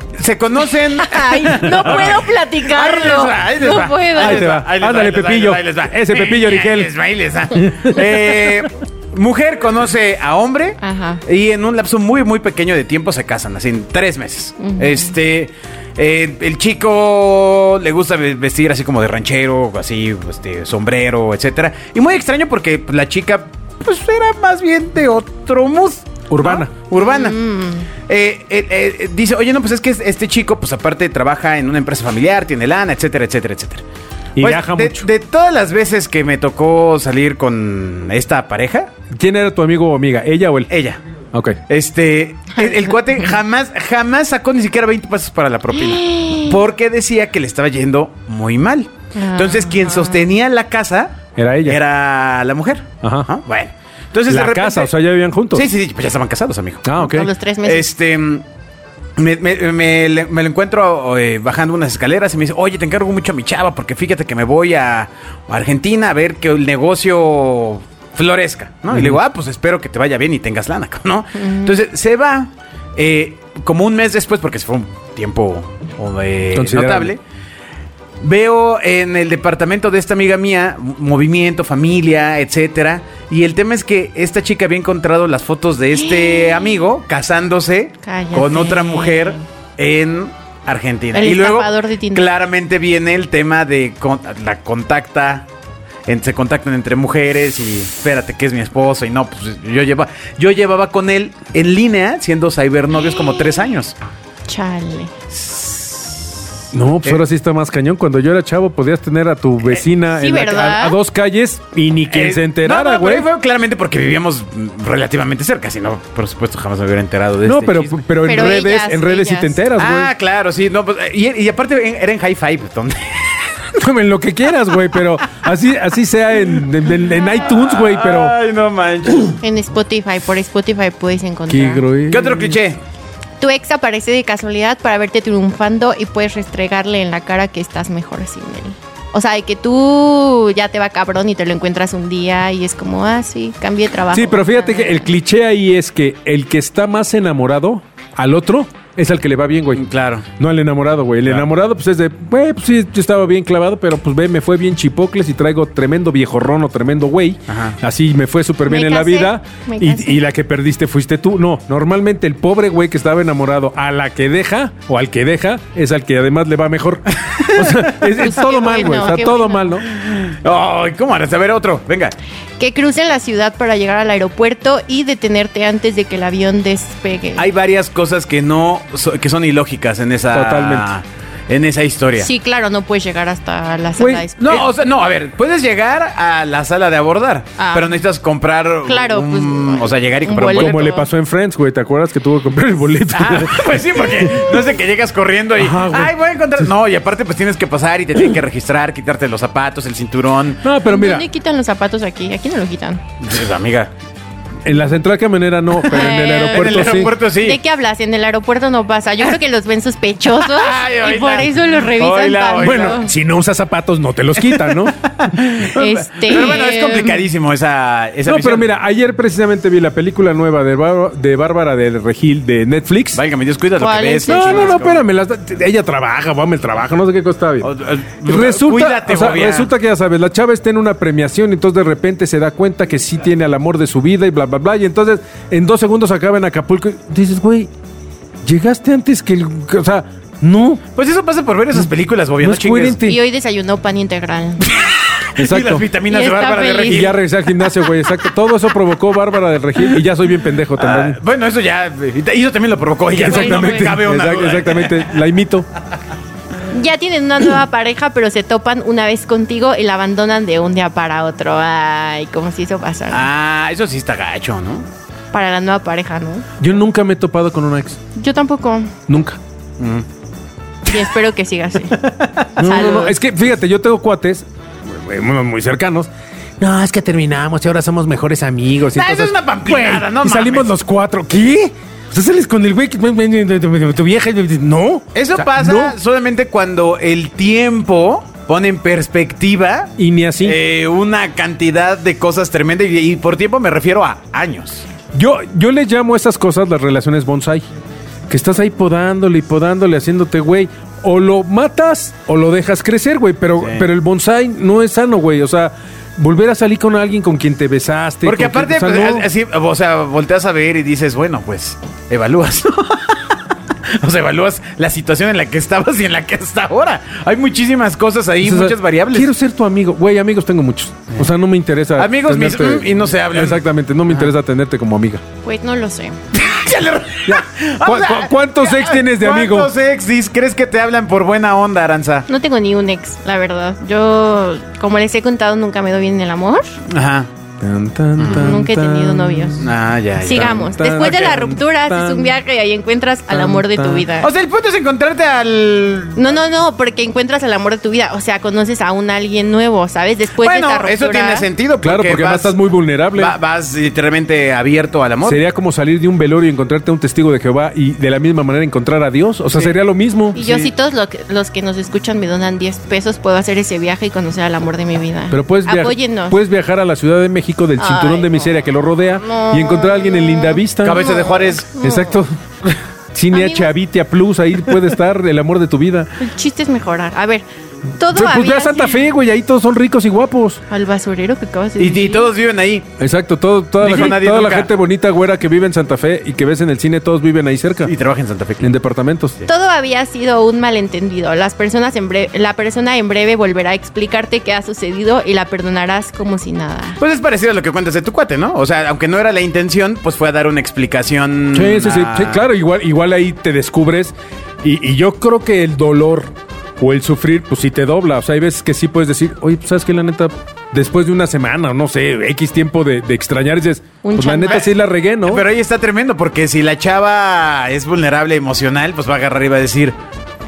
Se conocen. Ay, no puedo platicarlo. Ahí les va, ahí les no va. puedo. Ahí te va. ahí les Ándale, ahí les Pepillo. ahí les va, ahí les va. Ese Pepillo Origel. Ahí les va, ahí les va. Eh, mujer conoce a hombre Ajá. y en un lapso muy, muy pequeño de tiempo se casan, así en tres meses. Este. eh, el chico le gusta ve- vestir así como de ranchero, así, este, sombrero, etcétera. Y muy extraño porque pues, la chica, pues era más bien de otro mood. ¿no? Urbana. Urbana. Eh, eh, eh, dice, oye, no, pues es que es- este chico, pues aparte trabaja en una empresa familiar, tiene lana, etcétera, etcétera, etcétera. Y viaja de, mucho. De todas las veces que me tocó salir con esta pareja, ¿Quién era tu amigo o amiga? ¿Ella o él? ella. Ok. Este, el, el cuate jamás, jamás sacó ni siquiera 20 pesos para la propina. Porque decía que le estaba yendo muy mal. Entonces, quien sostenía la casa Era ella. Era la mujer. Ajá. Ah, Bueno. Entonces, la de repente- casa, o sea, ya vivían juntos. Sí, sí, sí, pues ya estaban casados, amigo. Ah, ok. Por los tres meses. Este. mm, Me, me- me le- me lo encuentro eh, bajando unas escaleras y me dice, oye, te encargo mucho a mi chava porque fíjate que me voy a Argentina a ver que el negocio florezca, ¿no? Y le digo, ah, pues espero que te vaya bien y tengas lana, ¿no? Entonces se va eh, como un mes después, porque se fue un tiempo oh, eh, Considerable. notable, Veo en el departamento de esta amiga mía m- movimiento, familia, etcétera. Y el tema es que esta chica había encontrado las fotos de este amigo casándose Cállate. con otra mujer en Argentina. El y luego estafador de Tinder. claramente viene el tema de con- la contacta. en- se contactan entre mujeres y espérate que es mi esposo y no, pues yo llevaba, yo llevaba con él en línea siendo cibernovios como tres años. Chale. No, Eh. pues ahora sí está más cañón. Cuando yo era chavo podías tener a tu vecina sí, en la- ¿verdad? a, a dos calles y ni quien Eh, se no, enterara, no, güey. pero fue claramente porque vivíamos mm, relativamente cerca, si no, por supuesto jamás me hubiera enterado de no, este pero, chisme. pero en Pero redes, ellas, en redes sí te ellas. enteras, güey. Ah, claro, sí, no, pues, eh, y, y aparte en- era en High Five, donde en lo que quieras, güey, pero así, así sea en, en- en iTunes, güey, pero. Ay, no manches. En Spotify, por Spotify puedes Qué encontrar. grueso. ¿Qué otro cliché? tu ex aparece de casualidad para verte triunfando y puedes restregarle en la cara que estás mejor sin él. O sea, de que tú ya te va cabrón y te lo encuentras un día y es como, ah, sí, cambié de trabajo. Sí, pero fíjate que el cliché ahí es que el que está más enamorado al otro es al que le va bien, güey. Claro. No al enamorado, güey. El Claro. enamorado, pues es de, güey, pues sí, yo estaba bien clavado, pero pues ve, me fue bien chipocles y traigo tremendo viejorrón o tremendo güey. Ajá. Así me fue súper bien Me en la casé, vida. me Y, casé. y la que perdiste fuiste tú. No, normalmente el pobre güey que estaba enamorado a la que deja o al que deja es al que además le va mejor. o sea, es, es Pues todo qué mal, güey. bueno, Está qué todo bueno. mal, ¿no? Ay, ¿cómo harás? A ver, otro. Venga. Que crucen la ciudad para llegar al aeropuerto y detenerte antes de que el avión despegue. Hay varias cosas que no so- que son ilógicas en esa Totalmente. en esa historia. Sí, Eh, claro, no puedes llegar hasta la Güey, sala de espera. No, o sea, no, a ver, puedes llegar a la sala de abordar, Ah. pero necesitas comprar Claro, un- pues, o sea, llegar y un comprar un boleto. boleto. Como le pasó en Friends, güey. ¿Te acuerdas que tuvo que comprar el boleto? Ah, pues sí, porque no sé que llegas corriendo y Ajá, güey. ay, voy a encontrar. No, y aparte pues tienes que pasar y te tienen que registrar, quitarte los zapatos, el cinturón. No, pero mira, ¿Dónde quitan los zapatos aquí? Aquí no lo quitan. Dices, amiga, en la central camionera no, pero en el Eh, aeropuerto, en el Pues aeropuerto sí. ¿De qué hablas? En el aeropuerto no pasa. Yo creo que los ven sospechosos Ay, y oíla. por eso los revisan Oíla, tanto. sí. Bueno, si no usas zapatos, no te los quitan, ¿no? Este, Pero bueno, es complicadísimo esa, esa no, misión. pero mira, ayer precisamente vi la película nueva de, Bár- de Bárbara del Regil de Netflix. Válgame Dios, cuida lo que ¿Cuál ves. es? No, no, no, Chingas, como- espérame. las- ella trabaja, vamos, el trabajo, no sé qué cosa está bien. O- o- Resulta, cuídate, o sea, bobia. resulta que ya sabes, la chava está en una premiación y entonces de repente se da cuenta que sí tiene al amor de su vida y bla, bla, bla. Y entonces en dos segundos acaba en Acapulco. y dices, güey, llegaste antes que el... O sea, no. Pues eso pasa por ver Mm. esas películas, Bobia, No no, es chingues. coherente. Y hoy desayunó pan integral. Y las vitaminas Y de está Bárbara de feliz. Regil. Y ya regresé al gimnasio, güey, exacto. Todo eso provocó Bárbara del Regil y ya soy bien pendejo Ah, también. bueno, eso ya, y eso también lo provocó ella. No exactamente, me cabe una exact- duda. exactamente, la imito. ya tienen una nueva pareja, pero se topan una vez contigo y la abandonan de un día para otro. Ay, como si eso pasara. Ah, eso sí está gacho, ¿no? Para la nueva pareja, ¿no? Yo nunca me he topado con una ex, Yo tampoco. nunca. Y espero que siga así. No, no, Salud. no, es que fíjate, yo tengo cuates muy, muy- muy cercanos. No, es que terminamos y ahora somos mejores amigos. y Ah, eso es una pampinada, Güey, no Y salimos mames. los cuatro. ¿Qué? O sea, sales con el güey que tu vieja y no. Eso O sea, pasa no. solamente cuando el tiempo pone en perspectiva Y ni así. eh, una cantidad de cosas tremendas. Y, y por tiempo me refiero a años. Yo, yo le llamo a esas cosas las relaciones bonsai. Que estás ahí podándole y podándole, haciéndote, güey. O lo matas o lo dejas crecer, güey. Pero, Sí. pero el bonsai no es sano, güey. O sea, volver a salir con alguien con quien te oh. besaste. Porque con aparte, quien- o sea, pues, no. así, o sea, volteas a ver y dices, bueno, pues, evalúas. o sea, evalúas la situación en la que estabas y en la que hasta ahora. Hay muchísimas cosas ahí, O sea, muchas variables. Quiero ser tu amigo. Güey, amigos tengo muchos. O sea, no me interesa. Amigos mis- mm, y no se hablan. Exactamente, no me interesa tenerte como amiga. Pues no lo sé. Ya le- ¿Cu- O sea, cu- cuántos ex tienes de amigo? ¿Cuántos ex dis- crees que te hablan por buena onda, Aranza? No tengo ni un ex, la verdad. Yo, como les he contado, nunca me doy bien en el amor. Ajá. Tan, tan, tan, Nunca he tenido tan. novios. Ah, ya, ya. Sigamos. tan, Después de la tan, ruptura, tan, haces un viaje y ahí encuentras al tan, amor de tu tan. vida. O sea, el punto es encontrarte al. No, no, no, porque encuentras al amor de tu vida. O sea, conoces a un alguien nuevo, ¿sabes? Después de esta bueno, Pues ruptura. eso tiene sentido. Claro, porque además estás muy vulnerable. va- vas literalmente abierto al amor. Sería como salir de un velorio y encontrarte a un testigo de Jehová y de la misma manera encontrar a Dios. O sea, Sí. sería lo mismo. Y yo, Sí. si todos lo que- los que nos escuchan me donan 10 pesos, puedo hacer ese viaje y conocer al amor de mi vida. Pero puedes, viajar Apóyennos. puedes viajar a la Ciudad de México del Ay, cinturón de no. miseria que lo rodea No, y encontrar a alguien en Lindavista. Cabeza de Juárez. Exacto. Cine Amigos. Chavitia Plus, ahí puede estar el amor de tu vida. El chiste es mejorar. A ver, Todo Pues ve había a Santa sido- Fe, güey, ahí todos son ricos y guapos. Al basurero que acabas de Y, decir. y todos viven ahí. Exacto, todo- toda, la, Dijo gente- nadie toda la nunca. gente bonita, güera, que vive en Santa Fe y que ves en el cine, todos viven ahí cerca, Y trabaja en Santa Fe. en departamentos. Todo había sido un malentendido. Las personas en breve, la persona en breve volverá a explicarte qué ha sucedido y la perdonarás como si nada. Pues es parecido a lo que cuentas de tu cuate, ¿no? O sea, aunque no era la intención, pues fue a dar una explicación. Sí, sí, sí, a- sí, claro, igual, igual ahí te descubres y, y yo creo que el dolor o el sufrir, pues sí te dobla. O sea, hay veces que sí puedes decir, oye, pues, sabes que la neta, después de una semana, o no sé, X tiempo de, de extrañar, dices, Un pues la chamaco. neta sí la regué, ¿no? Pero ahí está tremendo, porque si la chava es vulnerable emocional, pues va a agarrar y va a decir.